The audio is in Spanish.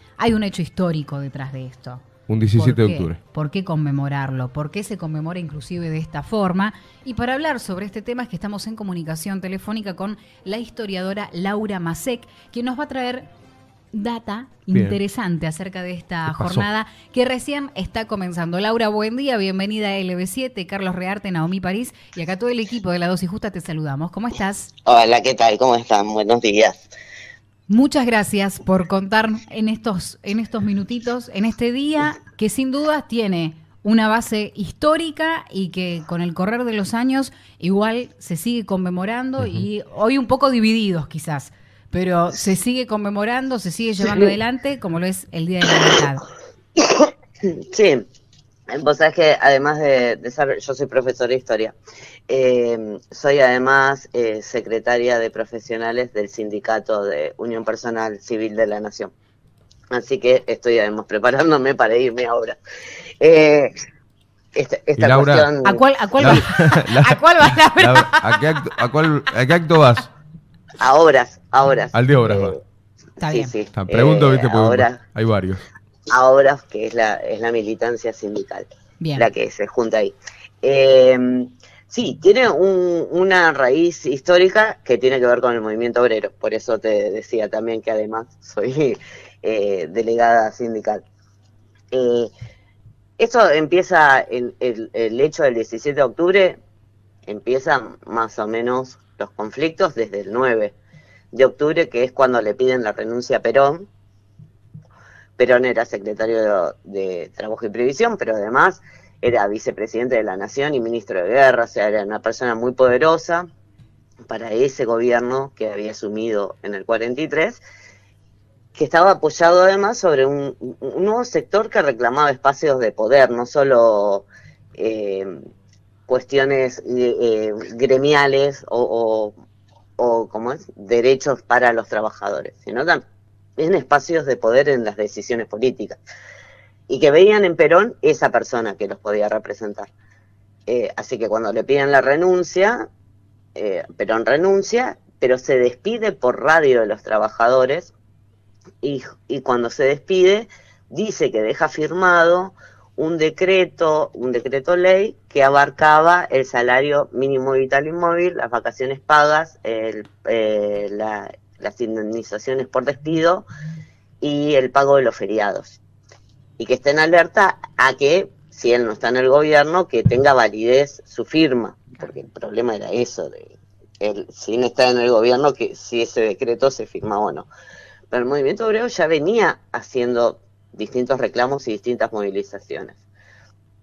Hay un hecho histórico detrás de esto. Un 17 de octubre. ¿Por qué conmemorarlo? ¿Por qué se conmemora inclusive de esta forma? Y para hablar sobre este tema es que estamos en comunicación telefónica con la historiadora Laura Masek, quien nos va a traer data interesante acerca de esta jornada que recién está comenzando. Laura, buen día, bienvenida a LB7, Carlos Rearte, Naomi París y acá todo el equipo de La Dosis Justa te saludamos. ¿Cómo estás? Hola, ¿qué tal? ¿Cómo están? Buenos días. Muchas gracias por contar en estos, en estos minutitos, en este día que sin dudas tiene una base histórica y que con el correr de los años igual se sigue conmemorando y hoy un poco divididos quizás, pero se sigue conmemorando, se sigue llevando adelante como lo es el Día de la Libertad. Sí, vos sabés que además de, ser, yo soy profesora de historia, eh, soy además eh, secretaria de profesionales del sindicato de Unión Personal Civil de la Nación. Así que estoy además preparándome para irme ahora. Eh, esta, cuestión... ¿A cuál, a cuál, va, ¿A cuál vas, Laura? ¿a, qué acto, a, cuál, ¿A qué acto vas? A obras, a obras. Al de obras, va. Está bien. Sí. Pregunto, viste, porque hay varios. A obras, que es la, es la militancia sindical, la que se junta ahí. Eh, Sí, tiene una raíz histórica que tiene que ver con el movimiento obrero. Por eso te decía también que además soy eh, delegada sindical. Eh, esto empieza, el, el, hecho del 17 de octubre, empieza más o menos los conflictos desde el 9 de octubre, que es cuando le piden la renuncia a Perón. Perón era secretario de Trabajo y Previsión, pero además era vicepresidente de la Nación y ministro de Guerra, o sea, era una persona muy poderosa para ese gobierno que había asumido en el 43, que estaba apoyado además sobre un, nuevo sector que reclamaba espacios de poder, no solo eh, cuestiones eh, gremiales o, o, es, derechos para los trabajadores, sino también espacios de poder en las decisiones políticas y que veían en Perón esa persona que los podía representar. Eh, así que cuando le piden la renuncia, eh, Perón renuncia, pero se despide por radio de los trabajadores y, cuando se despide dice que deja firmado un decreto, un decreto ley que abarcaba el salario mínimo vital inmóvil, las vacaciones pagas, eh, las indemnizaciones por despido y el pago de los feriados y que esté en alerta a que, si él no está en el gobierno, que tenga validez su firma, porque el problema era eso, de él, no está en el gobierno, que si ese decreto se firma o no. Pero el movimiento obrero ya venía haciendo distintos reclamos y distintas movilizaciones.